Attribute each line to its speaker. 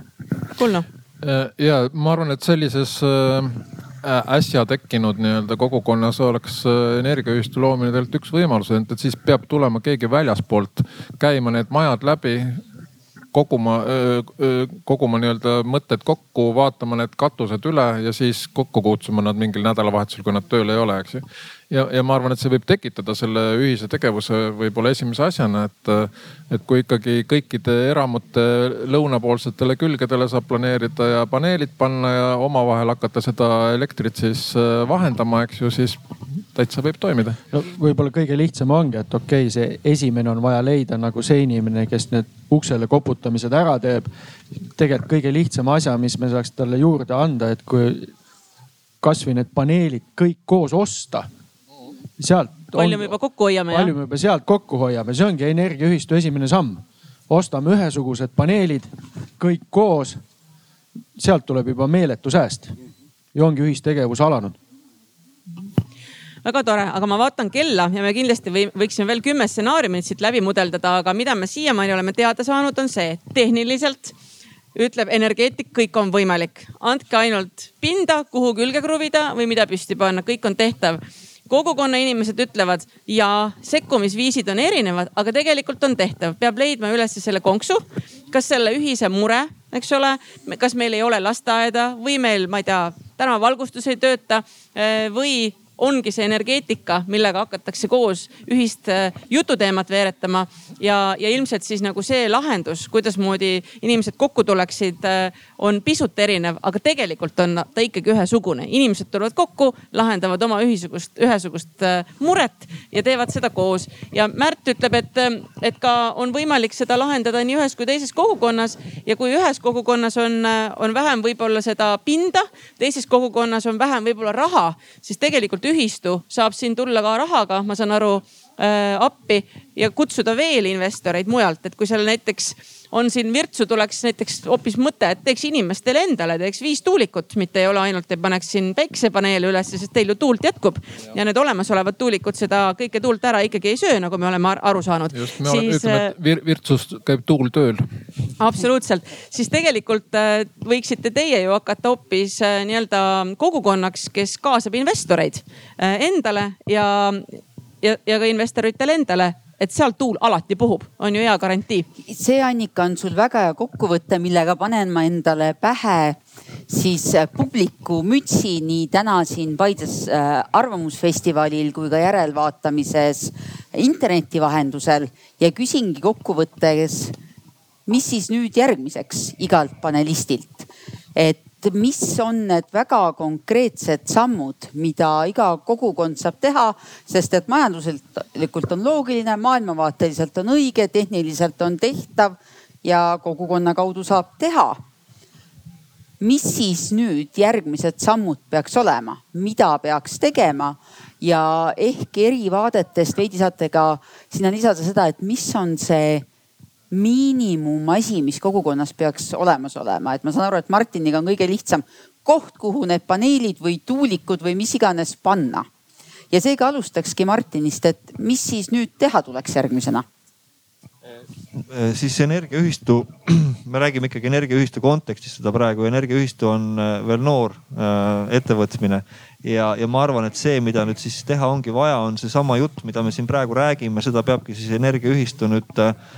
Speaker 1: Kulno.
Speaker 2: ja ma arvan, et sellises äh, äsja tekkinud nii-öelda kogukonnas oleks energiaühistu loomine tegelikult üks võimalus, et siis peab tulema keegi väljaspoolt käima need majad läbi koguma, koguma nii-öelda mõtted kokku, vaatama need katused üle ja siis kokku kutsuma nad mingil nädalavahetusel, kui nad tööl ei ole, eks ju ja, ja ma arvan, et see võib tekitada selle ühise tegevuse võib-olla esimese asjana, et, et kui ikkagi kõikide eramute lõunapoolsetele külgedele saab planeerida ja paneelid panna ja omavahel hakata seda elektrit siis äh, vahendama, eks ju, siis täitsa võib toimida.
Speaker 3: no võib-olla kõige lihtsam ongi, et okei okay,, see esimene on vaja leida nagu see inimene, kes need uksele koputamised ära teeb. tegelikult kõige lihtsam asja, mis me saaks talle juurde anda, et kui kasvõi need paneelid kõik koos osta sealt.
Speaker 1: palju me juba kokku hoiame
Speaker 3: palju me juba sealt kokku hoiame, see ongi energiaühistu esimene samm. ostame ühesugused paneelid, kõik koos. sealt tuleb juba meeletu sääst ja ongi ühistegevus alanud
Speaker 1: väga tore, aga ma vaatan kella ja me kindlasti või, võiksime veel kümme stsenaariumit siit läbi mudeldada, aga mida me siiamaani oleme teada saanud, on see, et tehniliselt ütleb energeetik, kõik on võimalik. andke ainult pinda, kuhu külge kruvida või mida püsti panna, kõik on tehtav kogukonna inimesed ütlevad ja sekkumisviisid on erinevad, aga tegelikult on tehtav, peab leidma üles selle konksu, kas selle ühise mure, eks ole, kas meil ei ole lasteaeda või meil, ma ei tea, tänavavalgustus ei tööta või ongi see energeetika, millega hakatakse koos ühist äh, jututeemat veeretama ja, ja ilmselt siis nagu see lahendus, kuidasmoodi inimesed kokku tuleksid, äh, on pisut erinev, aga tegelikult on ta ikkagi ühesugune. inimesed tulevad kokku, lahendavad oma ühisugust, ühesugust äh, muret ja teevad seda koos. ja Märt ütleb, et, et ka on võimalik seda lahendada nii ühes kui teises kogukonnas ja kui ühes kogukonnas on, on vähem võib-olla seda pinda, teises kogukonnas on vähem võib-olla raha, siis tegelikult ühistu saab siin tulla ka rahaga, ma saan aru äh, appi ja kutsuda veel investoreid mujalt, et kui seal näiteks on siin Virtsu tuleks näiteks hoopis mõte, et teeks inimestele endale, teeks viis tuulikut, mitte ei ole ainult, ei paneks siin päiksepaneele üles, sest teil ju tuult jätkub. ja need olemasolevad tuulikud seda kõike tuult ära ikkagi ei söö, nagu me oleme aru saanud.
Speaker 2: just, me oleme, ütleme, et vir Virtsus käib tuul tööl.
Speaker 1: absoluutselt, siis tegelikult äh, võiksite teie ju hakata hoopis äh, nii-öelda kogukonnaks, kes kaasab investoreid äh, endale ja, ja, ja ka investoritele endale et seal tuul alati puhub, on ju hea garantii.
Speaker 4: see Annika on sul väga hea kokkuvõte, millega panen ma endale pähe siis äh, publiku mütsi nii täna siin Paides äh, arvamusfestivalil kui ka järelvaatamises interneti vahendusel ja küsingi kokkuvõttes, mis siis nüüd järgmiseks igalt panelistilt, et mis on need väga konkreetsed sammud, mida iga kogukond saab teha, sest et majanduslikult on loogiline, maailmavaateliselt on õige, tehniliselt on tehtav ja kogukonna kaudu saab teha. mis siis nüüd järgmised sammud peaks olema, mida peaks tegema ja ehk eri vaadetest veidi saate ka sinna lisada seda, et mis on see miinimumasi, mis kogukonnas peaks olemas olema, et ma saan aru, et Martiniga on kõige lihtsam koht, kuhu need paneelid või tuulikud või mis iganes panna. ja seega alustakski Martinist, et mis siis nüüd teha tuleks järgmisena?
Speaker 5: Äh, siis energiaühistu, me räägime ikkagi energiaühistu kontekstis seda praegu, energiaühistu on äh, veel noor äh, ettevõtmine ja, ja ma arvan, et see, mida nüüd siis teha ongi vaja, on seesama jutt, mida me siin praegu räägime, seda peabki siis energiaühistu nüüd äh,